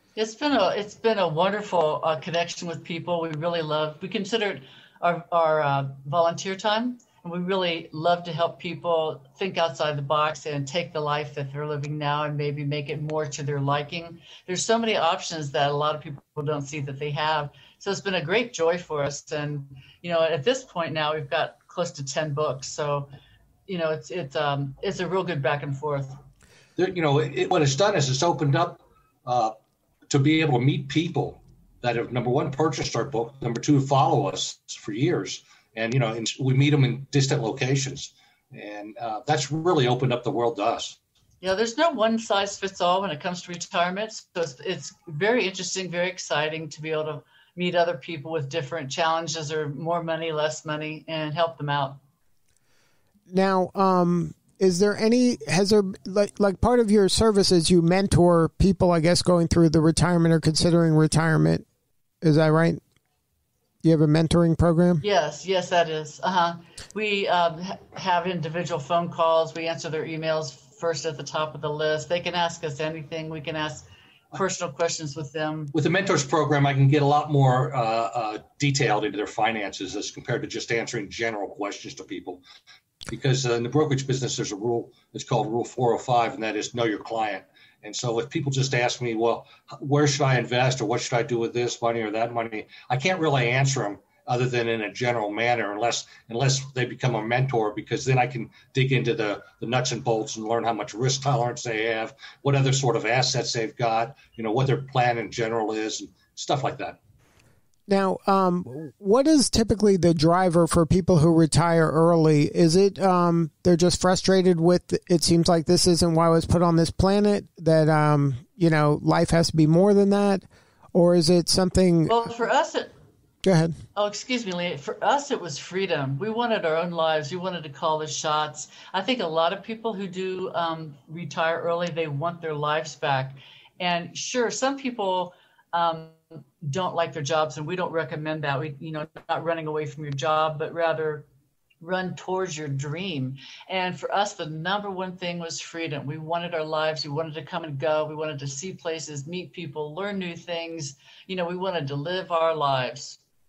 It's been a it's been a wonderful uh, connection with people. We really love. We consider it our our uh, volunteer time and we really love to help people think outside the box and take the life that they're living now and maybe make it more to their liking. There's so many options that a lot of people don't see that they have. So it's been a great joy for us. And, you know, at this point now, we've got close to 10 books. So, you know, it's, it's, um, it's a real good back and forth. There, you know, it, what it's done is it's opened up uh, to be able to meet people that have, number one, purchased our book, number two, follow us for years and you know, and we meet them in distant locations, and uh, that's really opened up the world to us. Yeah, there's no one size fits all when it comes to retirement. So it's, it's very interesting, very exciting to be able to meet other people with different challenges or more money, less money, and help them out. Now, um, is there any has there like like part of your services you mentor people I guess going through the retirement or considering retirement? Is that right? You have a mentoring program? Yes, yes, that is. Uh huh. We um, have individual phone calls. We answer their emails first at the top of the list. They can ask us anything. We can ask personal questions with them. With the mentors program, I can get a lot more uh, uh, detailed into their finances as compared to just answering general questions to people. Because uh, in the brokerage business, there's a rule. It's called Rule 405, and that is know your client. And so if people just ask me, well, where should I invest or what should I do with this money or that money, I can't really answer them other than in a general manner unless unless they become a mentor because then I can dig into the, the nuts and bolts and learn how much risk tolerance they have, what other sort of assets they've got, you know, what their plan in general is and stuff like that. Now, um, what is typically the driver for people who retire early? Is it um, they're just frustrated with? It seems like this isn't why I was put on this planet. That um, you know, life has to be more than that, or is it something? Well, for us, it, go ahead. Oh, excuse me, Lee. For us, it was freedom. We wanted our own lives. We wanted to call the shots. I think a lot of people who do um, retire early, they want their lives back. And sure, some people. Um, don't like their jobs and we don't recommend that. We you know not running away from your job but rather run towards your dream. And for us the number one thing was freedom. We wanted our lives. We wanted to come and go. We wanted to see places meet people learn new things. You know we wanted to live our lives.